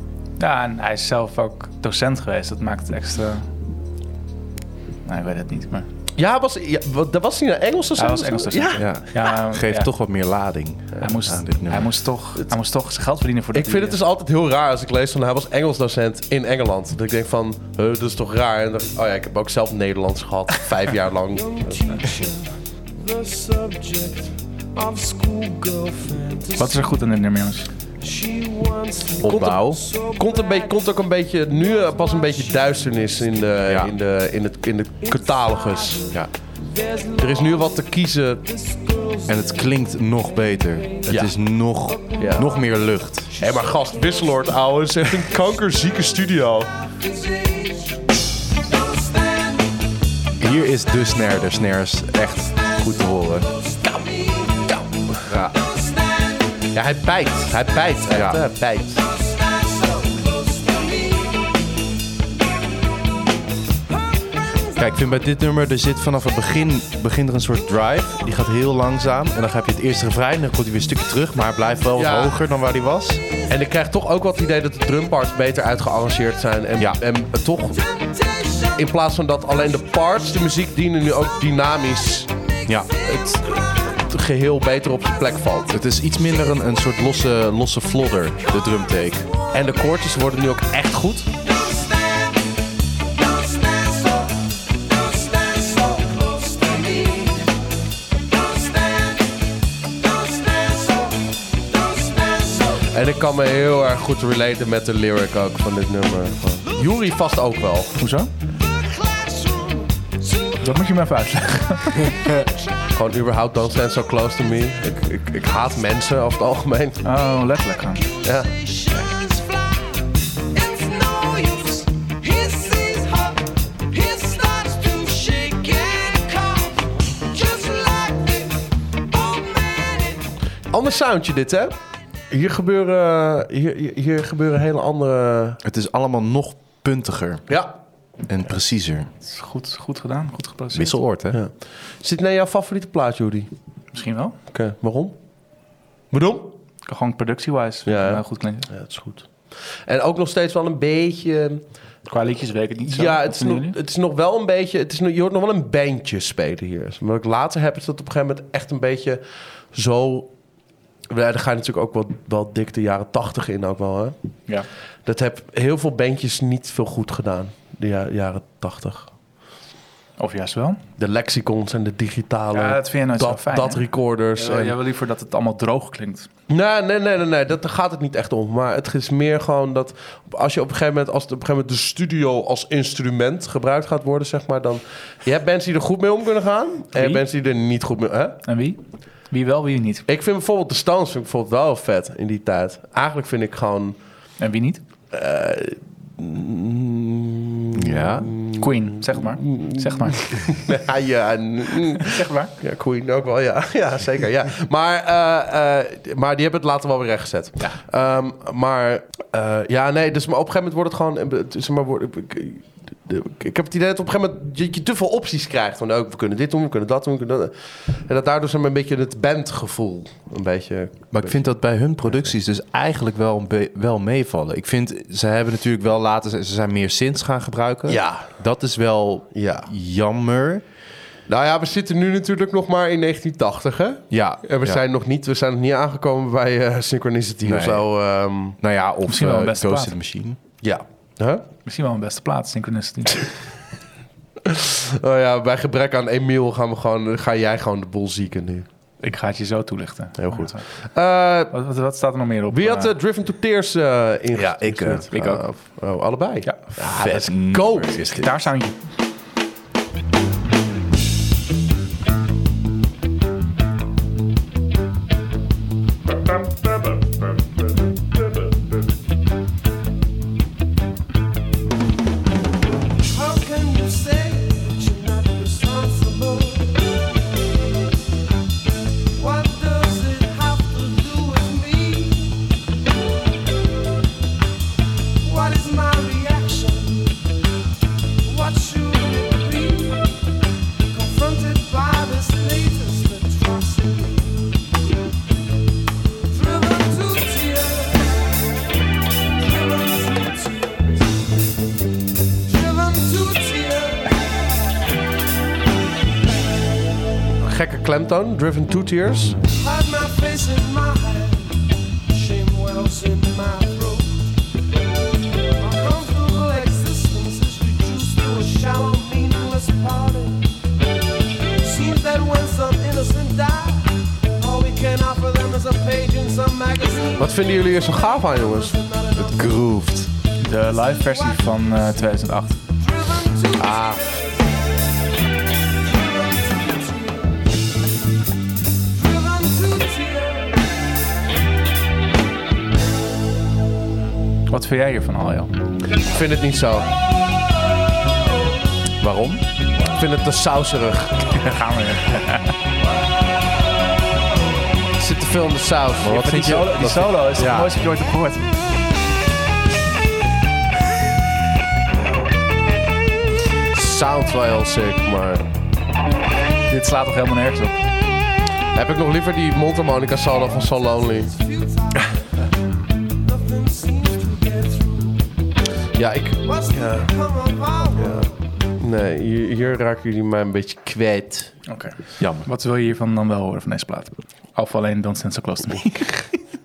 Ja, en hij is zelf ook docent geweest. Dat maakt het extra... Nee, ik weet het niet, maar... Ja, was, ja wat, dat was hij naar Engels of zo? Hij was Engels docent. Ja. Ja. Ja, Geeft ja. toch wat meer lading eh, Hij moest, Ah, aan dit nummer. hij, moest toch, hij moest toch zijn geld verdienen voor Ik vind het dus altijd heel raar als ik lees van hij was Engels docent in Engeland. Dat ik denk van, eh, dat is toch raar? En dan dacht ik, oh ja, ik heb ook zelf Nederlands gehad, vijf jaar lang. teacher, the subject of schoolgirl fantasy. Wat is er goed aan dit nummer, jongens? She wants to Opbouw. Komt, een beetje, komt ook een beetje, nu eh, pas een beetje duisternis in de, Ja. in de, in het, in de catalogus. Ja. Er is nu wat te kiezen. En het klinkt nog beter. Het Ja. is nog, Ja. nog meer lucht. Hé, maar gast, Wisseloord, ouwe, is echt een kankerzieke studio. Hier is de snare der snares echt goed te horen. Ja. Ja, hij bijt. Hij bijt, echt, Ja. hè, hij bijt. Kijk, ik vind bij dit nummer, er zit vanaf het begin, begint er een soort drive. Die gaat heel langzaam. En dan heb je het eerste refrein, dan komt hij weer een stukje terug. Maar hij blijft wel wat Ja. hoger dan waar hij was. En ik krijg toch ook wat idee dat de drumparts beter uitgearrangeerd zijn. En, Ja. en eh, toch, in plaats van dat alleen de parts de muziek dienen, nu ook dynamisch Ja. het, het geheel beter op zijn plek valt. Het is iets minder een, een soort losse, losse flodder, de drumtake. En de koortjes worden nu ook echt goed. En ik kan me heel erg goed relaten met de lyric ook van dit nummer. Gewoon. Yuri vast ook wel. Hoezo? Dat moet je me even uitleggen. Gewoon überhaupt don't stand so close to me. Ik, ik, ik haat mensen over het algemeen. Oh, letterlijk gaan. Ja. Ander soundje dit, hè? Hier gebeuren, hier, hier- hier gebeuren hele andere... Het is allemaal nog puntiger Ja. en preciezer. Het is goed, goed gedaan, goed geproduceerd. Wisseloord, hè? ja. Is dit nou jouw favoriete plaat, Judy? Oké, Misschien wel. waarom? Waarom? Gewoon productie-wise. Ja, hè? eh, goed klinken. Ja, het is goed. En ook nog steeds wel een beetje... ehm, Qua liedjes weet ik het niet zo. ja, Wat het is, vinden nog, jullie? het is nog wel een beetje... Het is, nog- je hoort nog wel een bandje spelen hier. Wat ik later heb, is dat op een gegeven moment echt een beetje zo... Ja, daar ga je natuurlijk ook wel, wel dik de jaren tachtig in ook wel, hè? Ja. Dat heb heel veel bandjes niet veel goed gedaan. De ja- jaren tachtig. Of juist wel. De lexicons en de digitale... Ja, dat vind je nooit zo dat, fijn, dat hè? recorders. Jij en- wil Eh, liever dat het allemaal droog klinkt. Nee, nee, nee, nee, nee, dat, daar gaat het niet echt om. Maar het is meer gewoon dat als je op een gegeven moment, als het op een gegeven moment de studio als instrument gebruikt gaat worden, zeg maar, dan. Je hebt mensen die er goed mee om kunnen gaan. En je hebt Wie? mensen die er niet goed mee. Hè? En wie? Wie wel, wie niet. Ik vind bijvoorbeeld de Stones vind ik bijvoorbeeld wel vet in die tijd. Eigenlijk vind ik gewoon. En wie niet? eh, mm, Ja. Queen, zeg maar. Zeg maar. ja, ja, mm. Zeg maar. Ja, Queen ook wel, ja. Ja, zeker, ja. Maar, eh, eh, maar die hebben het later wel weer rechtgezet. Ja. Ehm, maar eh, ja, nee, dus maar op een gegeven moment wordt het gewoon... eh, Zeg maar, wordt- ik, ik- ik heb het idee dat op een gegeven moment je, je te veel opties krijgt. Van, ook we kunnen dit doen, we kunnen dat doen, we kunnen dat En dat daardoor zeg maar, een beetje het bandgevoel een beetje... Maar ik vind dat bij hun producties dus eigenlijk wel, een be- wel meevallen. Ik vind, ze hebben natuurlijk wel later, ze zijn meer synths gaan gebruiken. Ja. Dat is wel Ja. jammer. Nou ja, we zitten nu natuurlijk nog maar in 1980, hè? Ja. En we, ja. zijn nog niet, we zijn nog niet aangekomen bij eh, Synchronicity Nee. of zo. ehm, Nou ja, of Misschien wel een eh, beste Ghost plaat. in the Machine. ja. Huh? Misschien wel een beste plaats, Synchronicity. Oh ja, bij gebrek aan Emiel gaan we gewoon, ga jij gewoon de boel zieken nu. Ik ga het je zo toelichten. Heel goed. Wat, Eh, wat, wat staat er nog meer op? wie had Eh, eh, Driven to Tears eh ingestuurd? Ja, ik, eh, ik ook. Eh, oh, allebei? Ja. Ah, let's go! Daar staan je. How can you say that you're not responsible? What does it have to do with me? What is my reaction? What should it be? Confronted by this latest atrocity. Driven to tears. Driven to tears. Driven to tears. Gekke klemtoon, Driven to Tears. Hide my face in my hand. Shame wells in my throat. My comfortable existence is reduced to a shallow, meaningless party. Seems that when some innocent die, all we can offer them is a page in some magazine. Wat vinden jullie er zo gaaf aan, jongens? Grooved. De live versie van eh, 2008. Driven to Ah. Driven to tears. Wat vind jij hiervan, Aljo? Ik vind het niet zo. Waarom? Ik vind het te sauserig. Daar gaan we weer. Er zit te veel in de saus. Maar wat Die vind je? solo, die solo is Ja. het mooiste dat je ooit hebt gehoord. Sound wel heel sick, maar... Dit slaat toch helemaal nergens op? Heb ik nog liever die mondharmonica solo van So Lonely. Nothing seems to get through. Ja, ik... What's to become of our world? Nee, hier, hier raken jullie mij een beetje kwijt. Oké. Jammer. Wat wil je hiervan dan wel horen van deze plaat? Of alleen Don't Stand So Close To Me.